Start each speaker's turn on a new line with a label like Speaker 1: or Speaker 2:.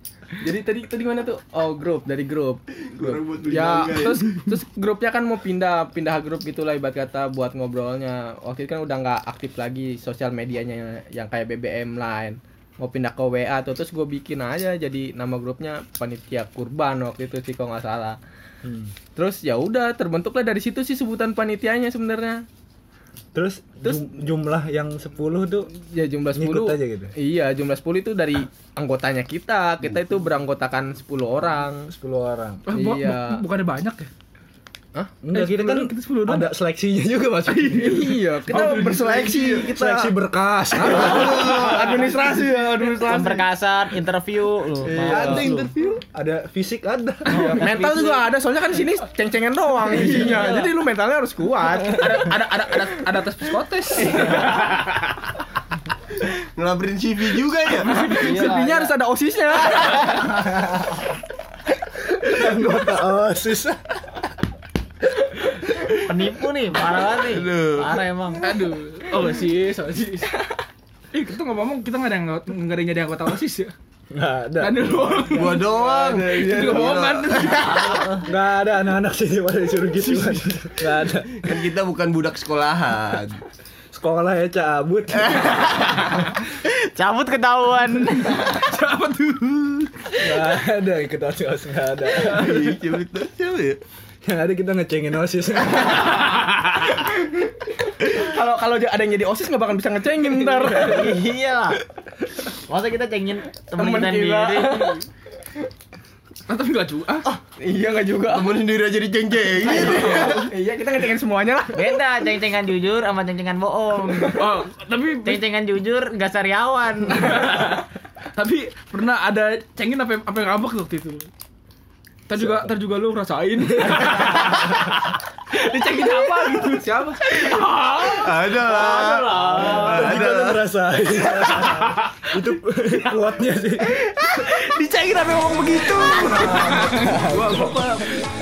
Speaker 1: Jadi tadi tadi mana tuh? Oh, grup dari grup.
Speaker 2: Beli
Speaker 1: Ya,
Speaker 2: mangga ya.
Speaker 1: terus terus grupnya kan mau pindah pindah grup gitulah ibarat kata buat ngobrolnya. Waktu itu kan udah nggak aktif lagi sosial medianya yang kayak BBM lain. Mau pindah ke WA tuh terus gue bikin aja jadi nama grupnya panitia kurban waktu itu sih kalau nggak salah.
Speaker 3: Hmm.
Speaker 1: Terus ya udah terbentuklah dari situ sih sebutan panitianya sebenarnya.
Speaker 3: Terus,
Speaker 1: Terus-
Speaker 3: jum- jumlah yang 10 tuh
Speaker 1: Ya jumlah 10
Speaker 3: Ngikut aja gitu?
Speaker 1: Iya jumlah 10 itu dari anggotanya kita Kita itu beranggotakan 10 orang
Speaker 3: 10 orang.
Speaker 4: Bu-
Speaker 1: Iya.
Speaker 4: bu- bukannya banyak ya?
Speaker 1: Hah?
Speaker 3: Enggak,
Speaker 4: Eh,
Speaker 3: kita
Speaker 4: 10
Speaker 3: kan
Speaker 4: kita 10 doang.
Speaker 3: ada seleksinya juga Mas.
Speaker 1: Iya kita berseleksi Kita
Speaker 3: Seleksi berkas.
Speaker 1: administrasi ya administrasi
Speaker 5: Pemberkasan, interview lu.
Speaker 3: ada
Speaker 5: Maaf, lu.
Speaker 3: interview, ada fisik ada.
Speaker 1: Iya, Mental juga ada soalnya kan di sini ceng-cengan doang isinya Jadi lu mentalnya harus kuat
Speaker 4: Ada ada ada ada ada tes psikotes.
Speaker 2: Ngelabarin CV juga ya.
Speaker 5: Iya,
Speaker 1: Sepinya harus ada osisnya
Speaker 3: Anggota OSIS.
Speaker 5: Penipu nih, parah banget nih. Parah emang.
Speaker 4: Aduh. Oh sih, so sih. Ih, kita ngomong kita nggak ada yang nggak ada yang jadi anggota osis ya.
Speaker 3: Enggak ada.
Speaker 4: Doang.
Speaker 2: Gua doang.
Speaker 4: Itu juga bohong kan.
Speaker 3: Enggak ada anak-anak sini pada disuruh gitu kan. Enggak ada.
Speaker 2: Kan kita bukan budak sekolahan.
Speaker 3: sekolah ya cabut.
Speaker 5: Cabut ketahuan.
Speaker 4: Siapa tuh?
Speaker 3: Gak ada ikut osis nggak ada.
Speaker 2: Siapa itu? Siapa ya?
Speaker 3: Yang ada kita ngecengin osis.
Speaker 1: Kalau kalau ada yang jadi OSIS nggak bakal bisa ngecengin ntar.
Speaker 5: iya lah. Masa kita cengin temen,
Speaker 1: Temen
Speaker 5: kita sendiri.
Speaker 4: Ah, tapi nggak juga. Ah,
Speaker 1: iya nggak juga.
Speaker 2: Temen sendiri aja diceng-ceng.
Speaker 1: iya kita ngecengin semuanya lah.
Speaker 5: Beda ceng-cengan jujur sama ceng-cengan bohong.
Speaker 4: oh, tapi
Speaker 5: Ceng-cengan jujur gak sariawan.
Speaker 4: tapi pernah ada cengin apa apa yang ngambek waktu itu. Ntar juga, ntar juga lu rasain. Dicengin apa gitu? Siapa?
Speaker 2: Ada lah. Ada lah.
Speaker 3: ngerasain. Itu kuatnya sih.
Speaker 4: Dicengin apa ngomong begitu? gua, gua, gua.